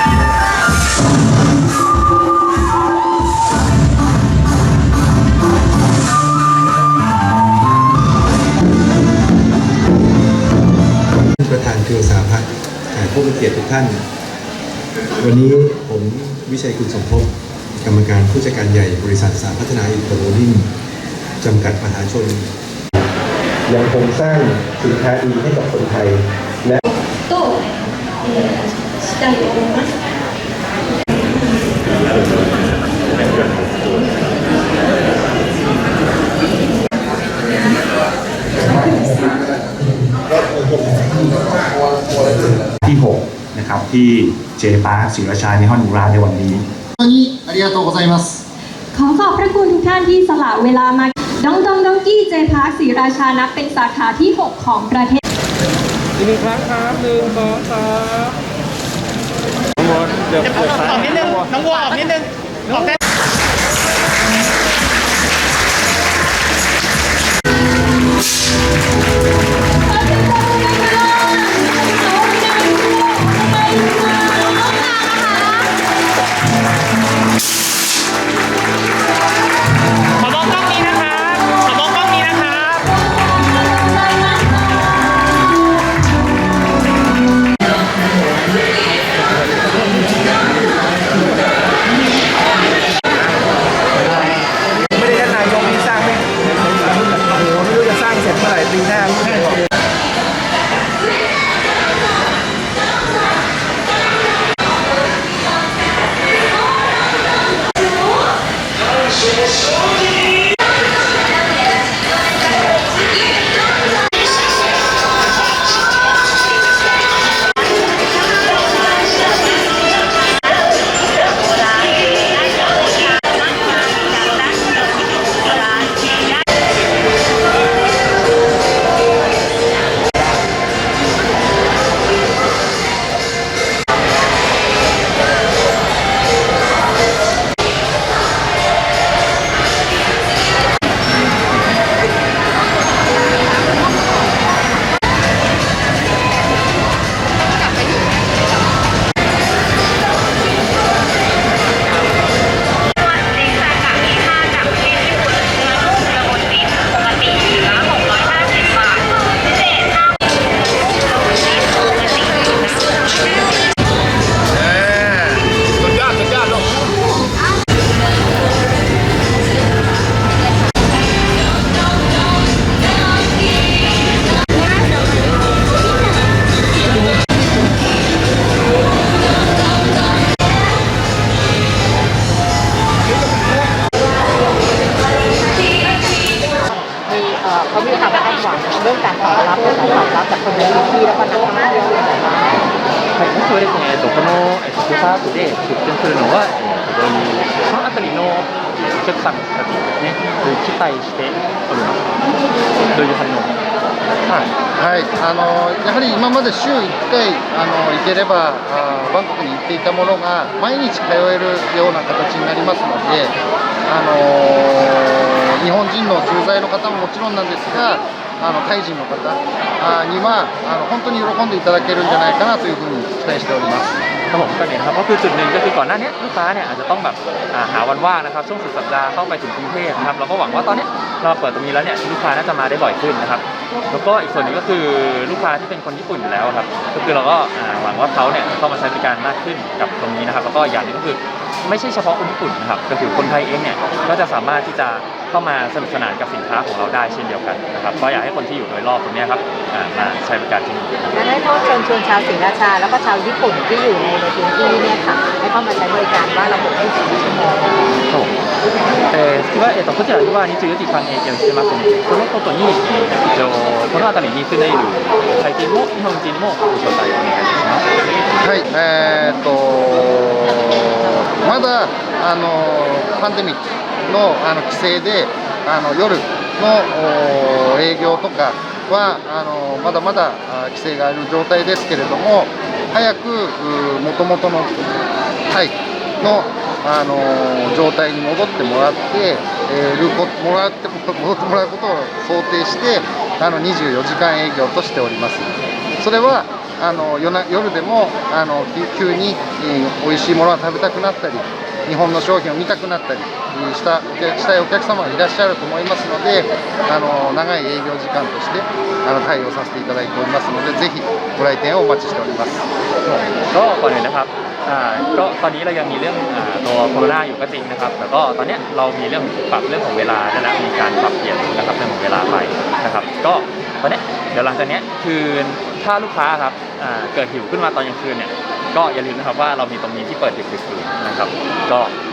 ท่าน วันนี้ผมวิชัยคุณสมภพกรรมการผู้จัดการใหญ่บริษัทสารพัฒนาอินโตโรลิ่งจำกัดมหาชน ยังคงสร้างสินค้าดีให้กับคนไทยและ、 ครับที่เจปาร์ศรีราชาในห้องมูราในวันนี้本当にありがとうございますขอขอบพระคุณทุกท่านที่สละเวลามาดองดองดองกี้เจพาร์ศรีราชานัเป็นสาขาที่ 6 ของประเทศ อีกหนึ่งครั้งครับหนึ่งสองสามน้องวันเดี๋ยวเปิดนึงน้องวัวออกนิดนึงออกได ที่ทำให้หวังเรื่องการตอบรับเรื่องการตอบรับจากคนในพื้นที่แล้วก็กเยは、そうですね、このスートで出展するのは、えー、の辺りのお客さんの方にですね、期待しております。どういう反応はい、はい、あのやはり今まで週1回あの行ければあバンコクに行っていたものが毎日通えるような形になりますのであの人の駐在の方ももちろんなんですが、あのタイ人の方にはあの本当に喜んでいただけるんじゃないかなというふうに期待しております。ครับผมก็เนี่ยครับก็คือจุดหนึ่งก็คือก่อนหน้านี้ลูกค้าเนี่ยอาจจะต้องแบบหาวันว่างนะครับช่วงสุดสัปดาห์เข้าไปถึงกรุงเทพนะครับเราก็หวังว่าตอนนี้เราเปิดตรงนี้แล้วเนี่ยลูกค้าน่าจะมาได้บ่อยขึ้นนะครับแล้วก็อีกส่วนหนึ่งก็คือลูกค้าที่เป็นคนญี่ปุ่นอยู่แล้วครับก็คือเราก็หวังว่าเขาเนี่ยเข้ามาใช้บริการมากขึ้นกับตรงนี้นะครับแล้วก็อย่างนึงก็คือไม่ใช่เฉพาะคนญี่ปุ่นนะครับก็คือคนไทยเองเนี่ยก็จะสามารถที่จะ เข้ามาสนุกสนานกับสินค้าของเราได้เช่นเดียวกันนะครับก็อยากให้คนที่อยู่โดยรอบตรงนี้ครับมาใช้บริการที่นี่และให้พ่อชวนชวนชาวศรีราชา แล้วก็ชาวญี่ปุ่นที่อยู่ในพื้นที่เนี่ยค่ะให้เข้ามาใช้บริการว่าระบบไม่ถึงชั่วโมงครับえー、えー、とこちらでは24時間営業してますのでそのことに、えー、とこの辺りに住んでいる最近น日本人もご紹介お願いしますはいえー、っとまだあのパンデミックのあの規制であの夜の営業とかはあのまだまだ規制がある状態ですけれども、早くもともとのタイのあの状態に戻ってもらって、えーるこもらって戻ってもらうことを想定してあの24時間営業としております。それはあの夜夜でもあの急急に、えー美味しいものが食べたくなったり日本の商品を見たくなったりしたしたいお客様がいらっしゃると思いますのであの長い営業時間としてあの対応させていただいておりますのでぜひご来店をお待ちしております。ก็ก่อนอื่นนะครับก็ตอนนี้เรายังมีเรื่องตัวโควิดอยู่ก็จริงนะครับแต่ก็ตอนนี้เรามีเรื่องปรับเรื่องของเวลานะนะมีการปรับเปลี่ยนนะครับเรื่องของเวลาไปนะครับ ก็ตอนนี้เดี๋ยวหลังจากนี้คืนถ้าลูกค้าครับเกิดหิวขึ้นมาตอนกลางคืนเนี่ย ก็อย่าลืมนะครับว่าเรามีตรงนี้ที่เปิดดึกๆนะครับ ก็